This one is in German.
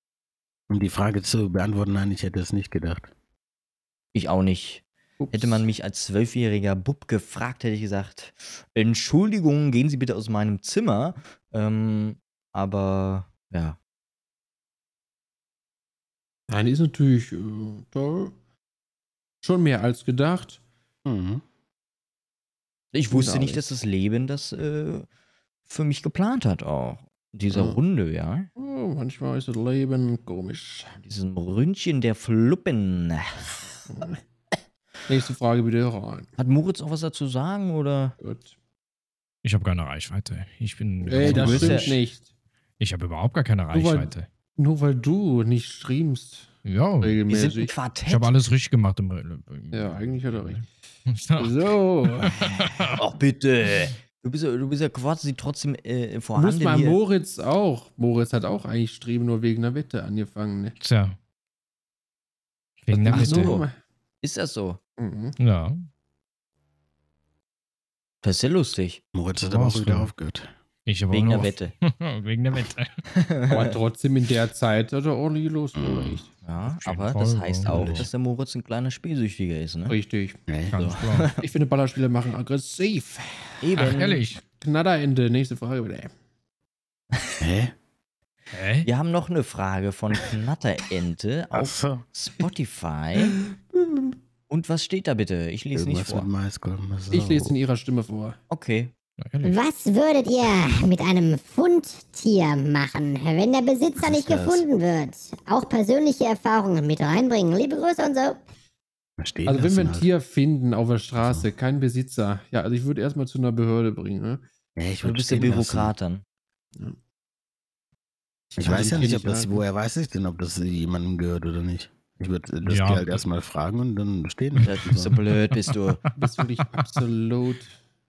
Um die Frage zu beantworten, nein, ich hätte es nicht gedacht. Ich auch nicht. Ups. Hätte man mich als zwölfjähriger Bub gefragt, hätte ich gesagt, Entschuldigung, gehen Sie bitte aus meinem Zimmer. Ähm, aber ja, Nein, die ist natürlich äh, toll. Schon mehr als gedacht. Mhm. ich wusste Genau. nicht, dass das Leben das äh, für mich geplant hat auch. In Dieser Mhm. Ja. Runde, ja. Oh, manchmal ist das Leben komisch. In Diesem Ründchen der Fluppen. Nächste Frage bitte rein. Hat Moritz auch was dazu sagen oder? Gut. Ich habe keine Reichweite. Ich bin. Ey, du das bist stimmt ja- nicht. Ich habe überhaupt gar keine Du woll- Reichweite. Nur weil du nicht streamst Wir Ja. sind ein regelmäßig. Ich Quartett. habe alles richtig gemacht im. im- Ja, eigentlich hat er recht. Ja. So, Ach bitte. Du bist ja, du bist ja quasi trotzdem äh, vorhanden. muss mal hier. Moritz auch. Moritz hat auch eigentlich Streben nur wegen der Wette angefangen. Ne? Tja. Wegen der Ach Wette. so. Ist das so? Mhm. Ja. Das ist ja lustig. Moritz hat aber auch Raus, wieder ja. aufgehört. Ich habe Wegen auch der noch- Wette. Wegen der Wette. Aber trotzdem in der Zeit hat er ordentlich Mhm. losgelegt. Ja, Auf jeden aber das Fall, heißt warum auch, nicht? dass der Moritz ein kleiner Spielsüchtiger ist, ne? Richtig. Nee. Ganz klar. Ich finde, Ballerspiele machen aggressiv. Eben. Ach, ehrlich. Knatterende. Nächste Frage bitte. Hä? Hä? Wir haben noch eine Frage von Knatterente auf Achso. Spotify. Und was steht da bitte? Ich lese nicht Irgendwas vor. mit dem Eiskolben. so. Ich lese in ihrer Stimme vor. Okay. Na, ehrlich. Was würdet ihr mit einem Fundtier machen, wenn der Besitzer Was ist nicht das? gefunden wird? Auch persönliche Erfahrungen mit reinbringen. Liebe Grüße und so. Verstehen Also das wenn wir ein mal. Tier finden auf der Straße, kein Besitzer. Ja, also ich würde erstmal zu einer Behörde bringen. Ne? Nee, ich Du würd bist der stehen Bürokrat dann. Lassen. Ich Also weiß ja die nicht, Tiere ob das, halten. woher weiß ich denn, ob das jemandem gehört oder nicht. Ich würde das Ja. Tier halt erstmal fragen und dann stehen Ja, Du bist so blöd, bist du. Das finde ich absolut